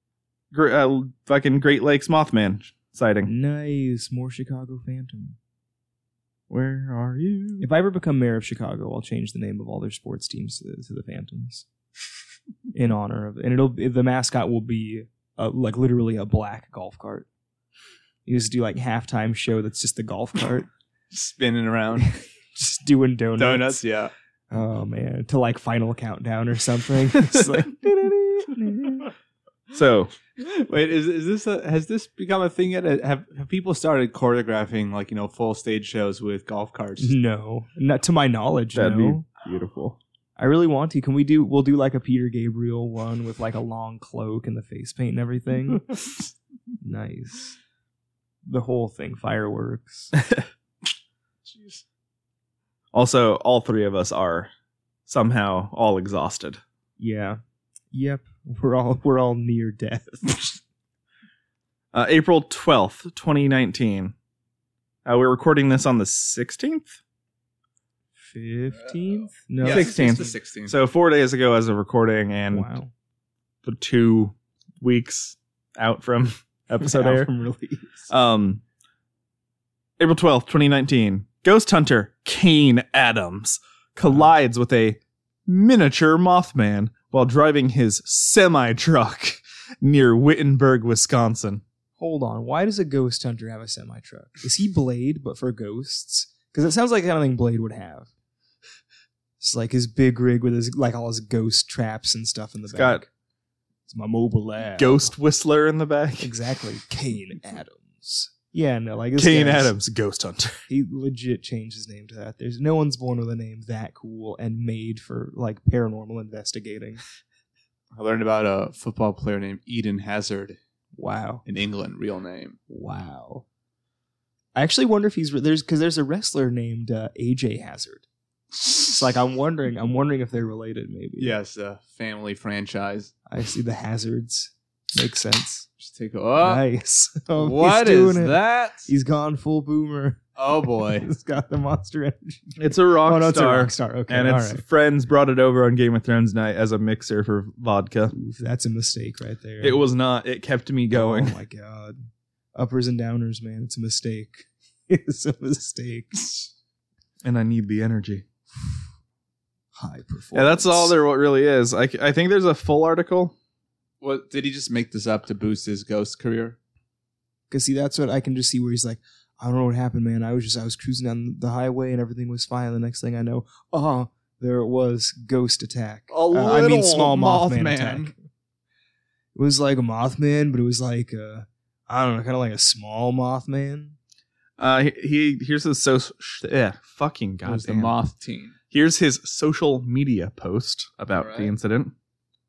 gr- uh fucking Great Lakes Mothman Mm. sighting. Nice. More Chicago Phantom. Where are you? If I ever become mayor of Chicago, I'll change the name of all their sports teams to the, to the Phantoms in honor of, and it'll the mascot will be uh like literally a black golf cart. You just do like halftime show that's just the golf cart, Spinning around. just doing donuts. Donuts, yeah. Oh man, to like final countdown or something. It's like, So Wait, is is this a, has this become a thing yet? Uh, Have have people started choreographing like you know full stage shows with golf carts? no, not to my knowledge. that'd no. be beautiful. I really want to. Can we do? We'll do like a Peter Gabriel one with like a long cloak and the face paint and everything. nice. The whole thing, fireworks. Also, all three of us are somehow all exhausted. yeah. Yep. We're all we're all near death. Uh, April twelfth, twenty nineteen. Uh, we're recording this on the sixteenth, Fifteenth? No. Yeah. Yes, it's the 16th. 16th. so four days ago as a recording, and Wow. the two weeks out from episode Out air. from release. Um, April 12th, 2019. Ghost hunter Kane Adams collides with a miniature Mothman while driving his semi truck near Wittenberg, Wisconsin. Hold on. Why does a ghost hunter have a semi truck? Is he Blade but for ghosts? Because it sounds like the kind of thing Blade would have. It's like his big rig with his like all his ghost traps and stuff in the It's back. got it's my mobile lab. Ghost Whistler in the back. Exactly. Kane Adams. Yeah, no, like this Kane guy's- Adams, ghost hunter. He legit changed his name to that. There's no one's born with a name that cool and made for like paranormal investigating. I learned about a football player named Eden Hazard Wow. in England, real name. Wow. I actually wonder if he's re- there's because there's a wrestler named uh, AJ Hazard. It's like I'm wondering. Mm-hmm. I'm wondering if they're related. Maybe. Yes, a family franchise. I see the hazards. Makes sense. Just take a Uh, oh, nice. Oh, he's What is doing it. that? He's gone full boomer. oh boy. he's got the monster energy. It's a rock oh no, it's a star. rock star. Okay, And all its right. friends brought it over on Game of Thrones night as a mixer for vodka. Oof, that's a mistake right there. It was not. It kept me going. Oh my god. Uppers and downers, man. It's a mistake. some mistakes. and I need the energy. High performance. Yeah, that's all there really is. I, I think there's a full article. What did he just make this up to boost his ghost career? Because see, that's what I can just see where he's like, I don't know what happened, man. I was just I was cruising down the highway and everything was fine. The next thing I know, ah, there it was, ghost attack. Uh, I mean, small Mothman, attack. It was like a Mothman, but it was like uh, I don't know, kind of like a small Mothman. Uh, he, he here's his so yeah fucking It was the goddamn. moth team. Here's his social media post about All right. the incident.